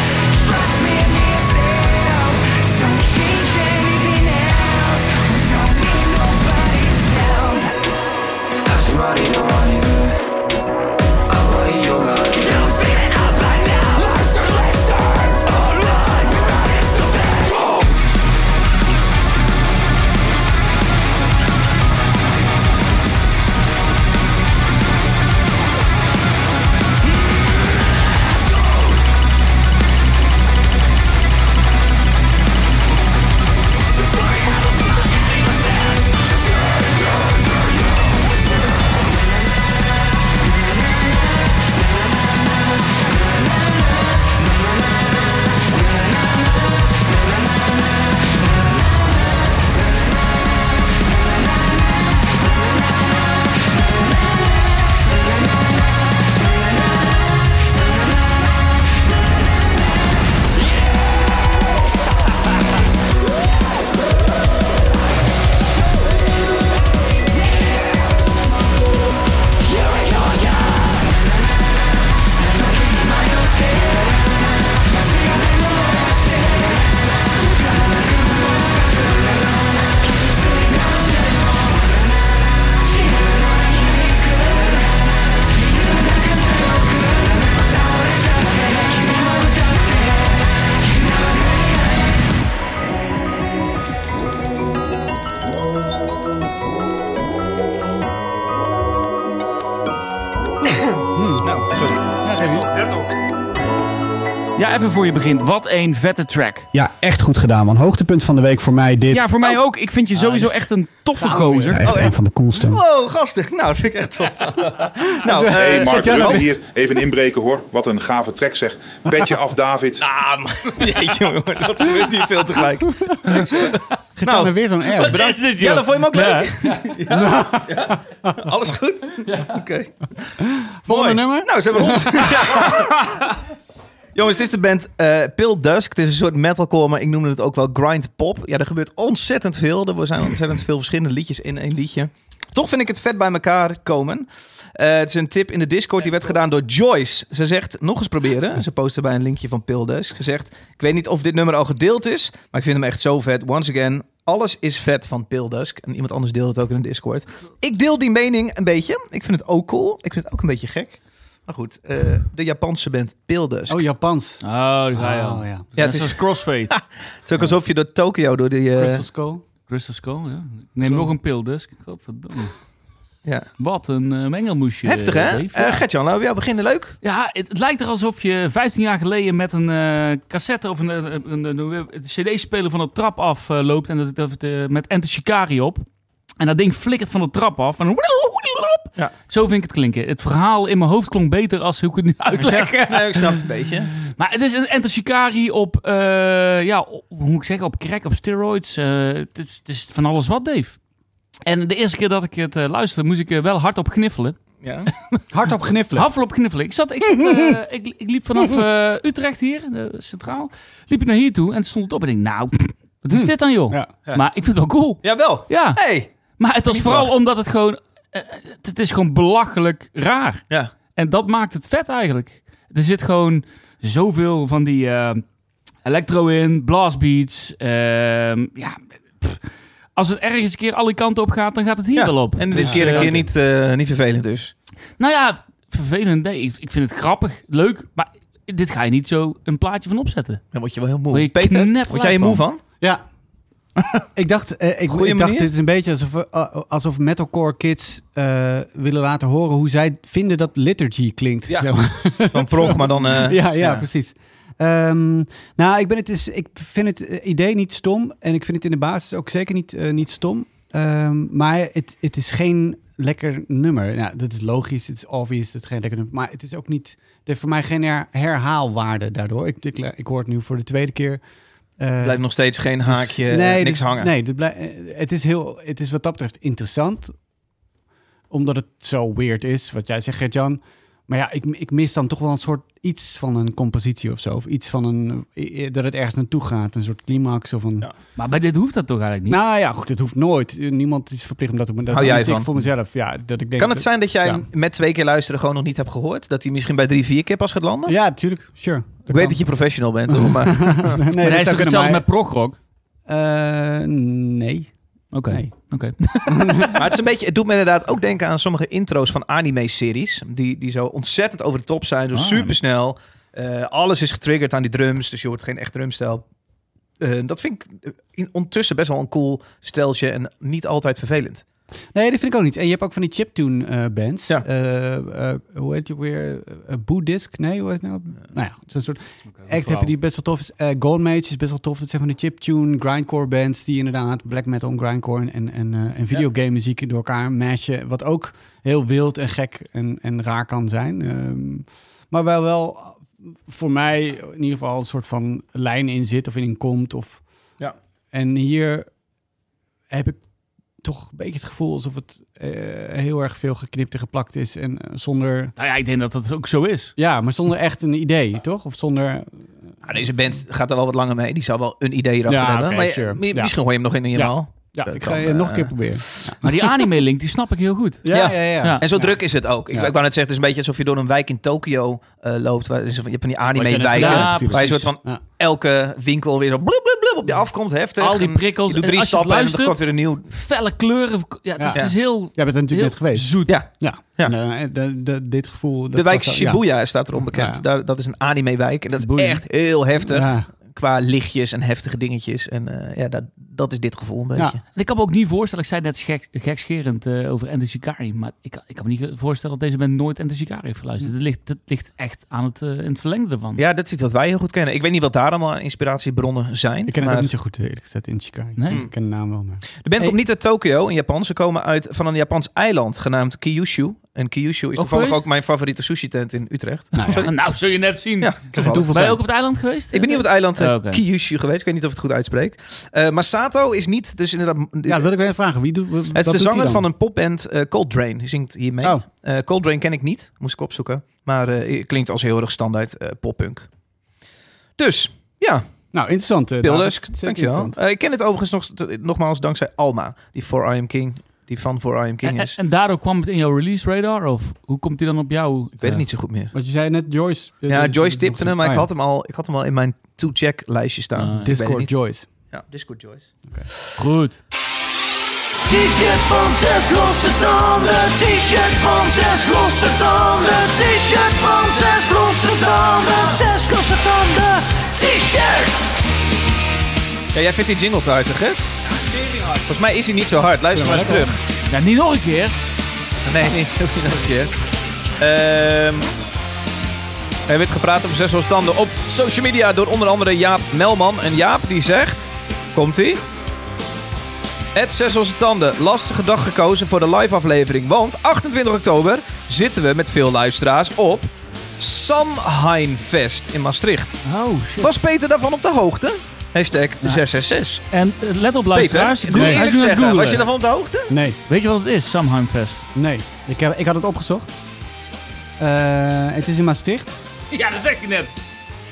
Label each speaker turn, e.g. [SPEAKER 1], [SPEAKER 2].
[SPEAKER 1] Even voor je begint. Wat een vette track.
[SPEAKER 2] Ja, echt goed gedaan, man. Hoogtepunt van de week voor mij dit.
[SPEAKER 1] Ja, voor mij ook. Ik vind je sowieso
[SPEAKER 2] dit-
[SPEAKER 1] echt een toffe
[SPEAKER 2] weer.
[SPEAKER 1] gozer.
[SPEAKER 2] Echt
[SPEAKER 3] Oh,
[SPEAKER 2] een van de coolste.
[SPEAKER 3] Wow, gasten. Nou, dat vind ik echt top. nou, eh,
[SPEAKER 4] Hey Mark,
[SPEAKER 2] nou-
[SPEAKER 4] moeten hier even inbreken hoor. Wat een gave track zeg. Petje af David.
[SPEAKER 3] Ah, man. Jeetje, jongen. Wat gebeurt hier veel tegelijk.
[SPEAKER 2] Nou,
[SPEAKER 3] Nou,
[SPEAKER 2] weer zo'n air.
[SPEAKER 1] Bedankt.
[SPEAKER 3] Ja, dan vond je hem ook leuk? Ja. Ja. Alles goed? Oké.
[SPEAKER 2] Volgende
[SPEAKER 3] Mooi.
[SPEAKER 2] nummer?
[SPEAKER 3] Nou, zijn we rond. Jongens, het is de band eh Pale Dusk. Het is een soort metalcore, maar ik noemde het ook wel grind pop. Ja, er gebeurt ontzettend veel. Er zijn ontzettend veel verschillende liedjes in één liedje. Toch vind ik het vet bij elkaar komen. Eh, het is een tip in de Discord, die werd gedaan door Joyce. Ze zegt, nog eens proberen. Ze postte bij een linkje van Pale Dusk. Ze zegt, ik weet niet of dit nummer al gedeeld is, maar ik vind hem echt zo vet. Once again, alles is vet van Pale Dusk. En iemand anders deelde het ook in de Discord. Ik deel die mening een beetje. Ik vind het ook cool. Ik vind het ook een beetje gek. Maar goed, eh, de Japanse band Pale Dusk.
[SPEAKER 2] Oh, Japans.
[SPEAKER 1] Oh, daar ga je al.
[SPEAKER 2] Oh, ja.
[SPEAKER 3] Ja, het is-
[SPEAKER 1] crossfade.
[SPEAKER 3] Het is ook alsof je door Tokio, door die... eh,
[SPEAKER 2] Crystal Skull.
[SPEAKER 1] Crystal Skull, ja. Ik neem nog een pil, dus. Godverdomme.
[SPEAKER 3] ja.
[SPEAKER 1] Wat een eh, mengelmoesje.
[SPEAKER 3] Heftig, hè? Eh
[SPEAKER 1] Ja.
[SPEAKER 3] Gertjan, laten we jou beginnen. Leuk?
[SPEAKER 1] Ja, het, het lijkt er alsof je 15 jaar geleden met een eh, cassette of een, een, een, een- een cd-speler van de trap af loopt en dat, dat, met Enter Shikari op. En dat ding flikkert van de trap af. En.
[SPEAKER 3] Ja.
[SPEAKER 1] Zo vind ik het klinken. Het verhaal in mijn hoofd klonk beter als hoe ik het nu uitleg.
[SPEAKER 3] Nee, ik snap het een beetje.
[SPEAKER 1] Maar het is een Enter Shikari op, eh, ja, op- hoe moet ik zeggen, op crack, op steroids. Eh, het, is, het is van alles wat, Dave. En de eerste keer dat ik het eh, luisterde, moest ik wel hard op gniffelen.
[SPEAKER 3] Ja.
[SPEAKER 2] Hard op gniffelen.
[SPEAKER 1] Haffel op kniffelen. Ik, zat, ik, zat, ik, ik liep vanaf Utrecht hier, eh, centraal. Liep ik naar hier toe en stond het op. En ik denk, nou, wat is dit dan, joh?
[SPEAKER 2] Ja.
[SPEAKER 3] Ja.
[SPEAKER 1] Maar ik vind het wel cool.
[SPEAKER 3] Jawel.
[SPEAKER 1] Ja,
[SPEAKER 3] Hey.
[SPEAKER 1] Maar het was
[SPEAKER 3] Niet
[SPEAKER 1] vooral
[SPEAKER 3] verwacht.
[SPEAKER 1] omdat het gewoon... eh, het, het is gewoon belachelijk raar.
[SPEAKER 3] Ja.
[SPEAKER 1] En dat maakt het vet eigenlijk. Er zit gewoon zoveel van die eh, electro in, blastbeats. ehm, ja, pff. als het ergens een keer alle kanten op gaat, dan gaat het hier
[SPEAKER 3] Ja,
[SPEAKER 1] wel op.
[SPEAKER 3] En dit
[SPEAKER 1] Dus,
[SPEAKER 3] keer een
[SPEAKER 1] eh,
[SPEAKER 3] keer niet, eh, niet vervelend dus.
[SPEAKER 1] Nou ja, vervelend. Nee, ik, ik vind het grappig, leuk. Maar dit ga je niet zo een plaatje van opzetten.
[SPEAKER 3] Dan word je wel heel moe.
[SPEAKER 1] je
[SPEAKER 3] Peter, word jij je moe van?
[SPEAKER 2] Ja. Ik dacht, eh, ik, ik dacht dit is een beetje alsof, alsof metalcore kids eh, willen laten horen hoe zij vinden dat liturgy klinkt.
[SPEAKER 3] Ja.
[SPEAKER 2] maar.
[SPEAKER 3] Van prog, maar dan... eh,
[SPEAKER 2] ja, ja, precies. Ehm, nou, ik, ben het is, ik vind het eh, idee niet stom. En ik vind het in de basis ook zeker niet, niet stom. Ehm, maar het, het is geen lekker nummer. Ja, dat is logisch, het is obvious, het is geen lekker nummer. Maar het is ook niet... Het heeft voor mij geen her- herhaalwaarde daardoor. Ik, ik, ik hoor het nu voor de tweede keer. Eh,
[SPEAKER 3] Blijft nog steeds geen
[SPEAKER 2] dus-
[SPEAKER 3] haakje,
[SPEAKER 2] nee,
[SPEAKER 3] niks
[SPEAKER 2] dus-
[SPEAKER 3] hangen.
[SPEAKER 2] Nee, dit blij- eh, het, is heel, het is wat dat betreft interessant. Omdat het zo weird is, wat jij zegt, Gert-Jan. Maar ja, ik, ik mis dan toch wel een soort iets van een compositie of zo. Of iets van een... Dat het ergens naartoe gaat. Een soort climax of een...
[SPEAKER 3] Ja.
[SPEAKER 1] Maar bij dit hoeft dat toch eigenlijk niet?
[SPEAKER 2] Nou ja, goed, het hoeft nooit. Niemand is verplicht om dat te doen. Dat
[SPEAKER 3] Hou jij van?
[SPEAKER 2] voor mezelf. Ja, dat ik denk,
[SPEAKER 3] Kan het zijn dat jij
[SPEAKER 2] Ja.
[SPEAKER 3] met twee keer luisteren gewoon nog niet hebt gehoord? Dat hij misschien bij drie, vier keer pas gaat landen?
[SPEAKER 2] Ja, natuurlijk. Sure.
[SPEAKER 3] Ik weet dat je professional bent, hoor, maar...
[SPEAKER 2] nee,
[SPEAKER 1] maar hij is
[SPEAKER 2] zou
[SPEAKER 1] toch
[SPEAKER 2] kunnen,
[SPEAKER 1] hetzelfde met progrock?
[SPEAKER 2] Eh, nee.
[SPEAKER 1] Oké,
[SPEAKER 2] Nee.
[SPEAKER 1] Oké.
[SPEAKER 3] Maar het is een beetje, het doet me inderdaad ook denken aan sommige intro's van anime-series. Die, die zo ontzettend over de top zijn, zo
[SPEAKER 1] Ah.
[SPEAKER 3] supersnel. Eh, alles is getriggerd aan die drums, dus je hoort geen echt drumstel. Eh, dat vind ik in, ondertussen best wel een cool steltje en niet altijd vervelend.
[SPEAKER 2] Nee, dat vind ik ook niet. En je hebt ook van die chiptune eh bands.
[SPEAKER 3] Ja.
[SPEAKER 2] Eh, eh, hoe heet je weer? Uh, Boeddhisk? Nee, hoe heet het nou? Nou ja, zo'n soort act hebben die best wel tof is. Goldmage is best wel tof. Dat zijn van de chiptune grindcore bands die inderdaad black metal, grindcore en, en, en videogame muziek door elkaar mashen. Wat ook heel wild en gek en, en raar kan zijn. Ehm, maar wel wel voor mij in ieder geval een soort van lijn in zit of in komt. Of...
[SPEAKER 3] Ja.
[SPEAKER 2] En hier heb ik toch een beetje het gevoel alsof het eh, heel erg veel geknipt en geplakt is. En eh, zonder...
[SPEAKER 1] Nou ja, ik denk dat dat ook zo is.
[SPEAKER 2] Ja, maar zonder echt een idee, toch? Of zonder...
[SPEAKER 3] Nou, deze band gaat er wel wat langer mee. Die zou wel een idee erachter
[SPEAKER 2] Ja,
[SPEAKER 3] hebben. maar je-
[SPEAKER 2] sure.
[SPEAKER 3] mi-
[SPEAKER 2] Ja.
[SPEAKER 3] misschien hoor je hem nog in helemaal.
[SPEAKER 2] Ja,
[SPEAKER 3] Dat
[SPEAKER 2] ik
[SPEAKER 3] kan,
[SPEAKER 2] ga je nog een
[SPEAKER 3] eh,
[SPEAKER 2] keer proberen.
[SPEAKER 1] Maar die anime-link, die snap ik heel goed.
[SPEAKER 3] Ja.
[SPEAKER 2] Ja, ja.
[SPEAKER 3] En zo druk is het ook. Ik,
[SPEAKER 2] Ja.
[SPEAKER 3] ik wou net zeggen, het is een beetje alsof je door een wijk in Tokio eh, loopt. Waar, je hebt van die anime-wijken. waar je
[SPEAKER 2] precies.
[SPEAKER 3] soort van
[SPEAKER 2] Ja.
[SPEAKER 3] elke winkel weer zo blub, blub, blub op je afkomt. Heftig.
[SPEAKER 1] Al die prikkels.
[SPEAKER 3] Je doet drie stappen en dan komt weer een nieuw.
[SPEAKER 1] felle kleuren. Ja, het, is,
[SPEAKER 2] Ja.
[SPEAKER 1] het is heel,
[SPEAKER 2] Jij bent er natuurlijk
[SPEAKER 1] heel
[SPEAKER 2] net geweest.
[SPEAKER 1] zoet.
[SPEAKER 3] Ja,
[SPEAKER 2] Ja.
[SPEAKER 3] Ja.
[SPEAKER 2] En, eh, de, de, dit gevoel... dat
[SPEAKER 3] de wijk
[SPEAKER 2] was wel- ja.
[SPEAKER 3] Shibuya staat erom bekend.
[SPEAKER 2] Ja.
[SPEAKER 3] Daar, dat is een anime-wijk. En dat is
[SPEAKER 1] Boeien.
[SPEAKER 3] echt heel heftig. Qua lichtjes en heftige dingetjes. En eh, ja, dat, dat is dit gevoel een beetje.
[SPEAKER 2] Ja.
[SPEAKER 1] En ik kan me ook niet voorstellen, ik zei net gek, gekscherend eh, over Enter Shikari, maar ik, ik kan me niet voorstellen dat deze band nooit Enter Shikari heeft geluisterd. Het ligt, het ligt echt aan het, eh, in het verlengde ervan.
[SPEAKER 3] Ja, dat is iets wat wij heel goed kennen. Ik weet niet wat daar allemaal inspiratiebronnen zijn.
[SPEAKER 2] Ik ken het
[SPEAKER 3] maar
[SPEAKER 2] ook niet zo goed, eerlijk gezegd, in Chicago.
[SPEAKER 1] Nee?
[SPEAKER 3] Mm.
[SPEAKER 2] Ik ken de naam wel, maar...
[SPEAKER 3] De band
[SPEAKER 1] Hey.
[SPEAKER 3] komt niet uit Tokio in Japan. Ze komen uit van een Japans eiland genaamd Kyushu. En Kyushu is toevallig
[SPEAKER 1] geweest?
[SPEAKER 3] ook mijn favoriete sushi-tent in Utrecht.
[SPEAKER 2] Nou, ja.
[SPEAKER 1] nou, zul je net zien.
[SPEAKER 3] Ja, toevallig.
[SPEAKER 1] Ben je ook op het eiland geweest?
[SPEAKER 3] Ik ben niet op het eiland eh,
[SPEAKER 1] Oh.
[SPEAKER 3] Kyushu geweest. Ik weet niet of ik het goed uitspreek. Eh, maar Sato is niet, dus inderdaad...
[SPEAKER 2] ja, dat wil ik wel even vragen. Wie doet, wat,
[SPEAKER 3] het is de zanger van een popband eh Cold Drain. Die zingt hiermee.
[SPEAKER 2] Oh.
[SPEAKER 3] Eh Cold Drain ken ik niet. Moest ik opzoeken. Maar eh, klinkt als heel erg standaard eh poppunk. Dus, ja.
[SPEAKER 2] Nou, interessant. uh,
[SPEAKER 3] Pildesk, dankjewel. Eh, ik ken het overigens nog, nogmaals dankzij Alma. Die For I Am King. Die van For I Am King
[SPEAKER 1] En,
[SPEAKER 3] is.
[SPEAKER 1] en daardoor kwam het in jouw release radar? Of hoe komt die dan op jou?
[SPEAKER 3] Ik weet het niet zo goed meer.
[SPEAKER 2] Wat je zei net, Joyce.
[SPEAKER 3] Ja,
[SPEAKER 2] eh,
[SPEAKER 3] Joyce
[SPEAKER 2] eh,
[SPEAKER 3] tipte hem, maar
[SPEAKER 2] ah,
[SPEAKER 3] ik
[SPEAKER 2] ja.
[SPEAKER 3] had hem al, ik had hem al in mijn to-check lijstje staan.
[SPEAKER 1] Ah, ja.
[SPEAKER 2] Discord. Joyce.
[SPEAKER 3] Ja, Discord Joyce.
[SPEAKER 1] Goed.
[SPEAKER 5] T-shirt van zes losse tanden. T-shirt van zes losse tanden. T-shirt van zes losse tanden. Zes losse tanden. T-shirt.
[SPEAKER 3] Ja, jij vindt die jingle te hard, hè? Volgens mij is hij niet zo hard. Luister maar eens terug.
[SPEAKER 1] Ja, niet nog een keer.
[SPEAKER 3] Nee, dat niet nog een keer. Ehm er werd gepraat over zes standen op social media door onder andere Jaap Melman. En Jaap die zegt, komt-ie? Het zes tanden, lastige dag gekozen voor de live aflevering. Want 28 oktober zitten we met veel luisteraars op Samhainfest in Maastricht.
[SPEAKER 1] Oh, shit.
[SPEAKER 3] Was Peter daarvan op de hoogte? Hashtag 666.
[SPEAKER 1] En eh, let op
[SPEAKER 3] Peter,
[SPEAKER 1] luisteraars.
[SPEAKER 3] ik moet
[SPEAKER 1] hij is
[SPEAKER 3] eerlijk
[SPEAKER 1] nu aan het
[SPEAKER 3] zeggen, was je daarvan op de hoogte?
[SPEAKER 2] Nee,
[SPEAKER 1] Weet je wat het is, Samheimfest?
[SPEAKER 2] nee. Ik, heb, ik had het opgezocht. Eh, het is in Maastricht.
[SPEAKER 1] Ja, dat zegt hij net.